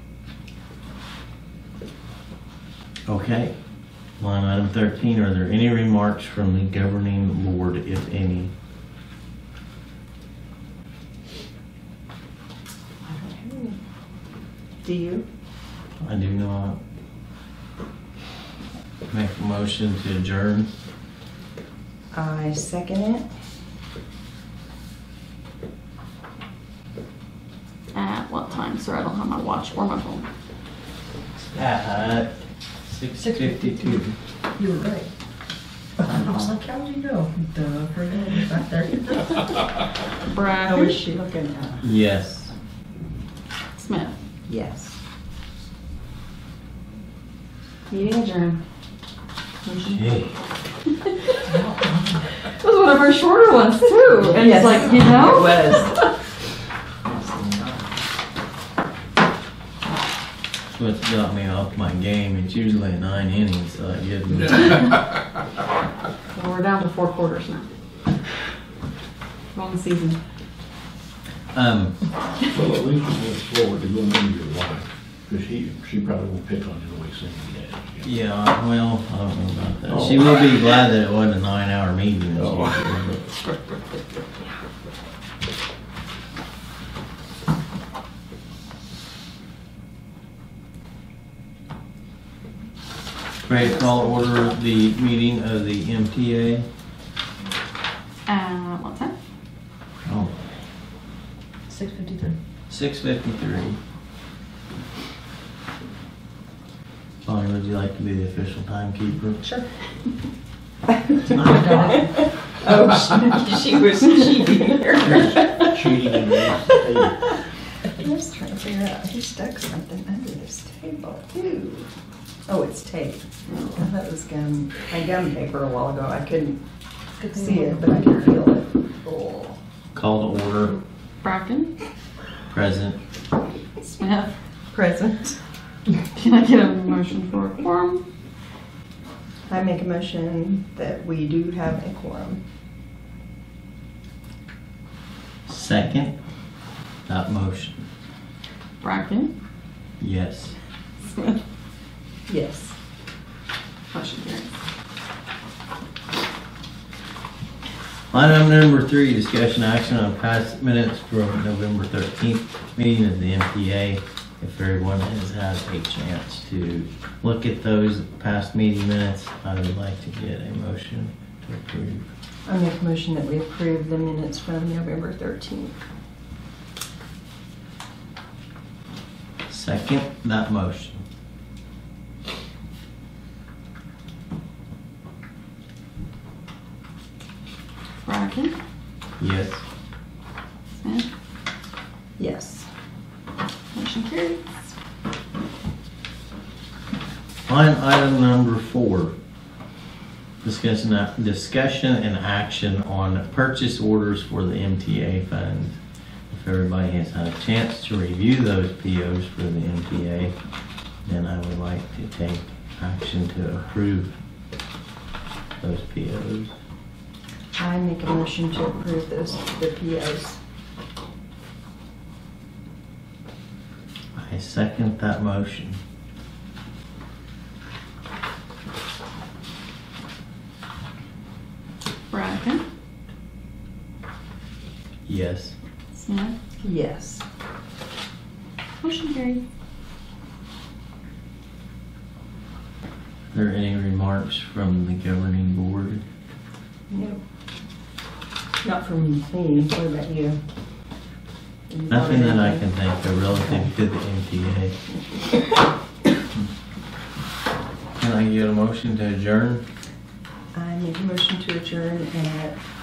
Okay, line item 13, are there any remarks from the governing board, if any? Do you? I do not. Make a motion to adjourn. I second it. At what time, sir? I don't have my watch or my phone. At 6:52. You were right. I was like, how would you know? Duh, for that, right there. How is Brad she looking at? Yes. Smith. Yes. Meeting adjourned. Gee. It was one of our shorter ones too. And Yes. it's like, you know? It was. What got me off my game, it's usually nine innings, so I give me Well, we're down to four quarters now. Wrong season. Um, Well, at least it went forward to going into your wife, because he, she probably will pick on you the way Cindy did. yeah, well, I don't know about that. She will be glad that it wasn't a nine-hour meeting this year. but- Ready to call order the meeting of the MTA? Uh, what time? Oh, Six fifty-three. 6:53. Bonnie, would you like to be the official timekeeper? Sure. Tonight? Oh, she, she was cheating Cheating and everything. I was trying to figure out who stuck something under this table. Ooh. Oh, it's tape. I thought it was gum, I gum paper a while ago. I couldn't see it, but I could feel it. Oh. Call to order, Bracken. present. Smith. Present. Can I get a motion for a quorum? I make a motion that we do have a quorum. Second, that motion. Bracken. Yes. Smith. Yes. Motion carries. Item number three, discussion action on past minutes from November 13th meeting of the MPA. If everyone has had a chance to look at those past meeting minutes, I would like to get a motion to approve. I make a motion that we approve the minutes from November 13th. Second, that motion. Bracken. Yes. Smith. Yes. Motion carries. Line item number four. Discussion, discussion and action on purchase orders for the MTA funds. If everybody has had a chance to review those POs for the MTA, then I would like to take action to approve those POs. I make a motion to approve those, the POs. I second that motion. Bracken. Yes. Smith. Yes. Motion carries. Are there any remarks from the governing board? No. Not from me, what about you? Nothing that I can think of relative to the MTA. Can I get a motion to adjourn? I make a motion to adjourn at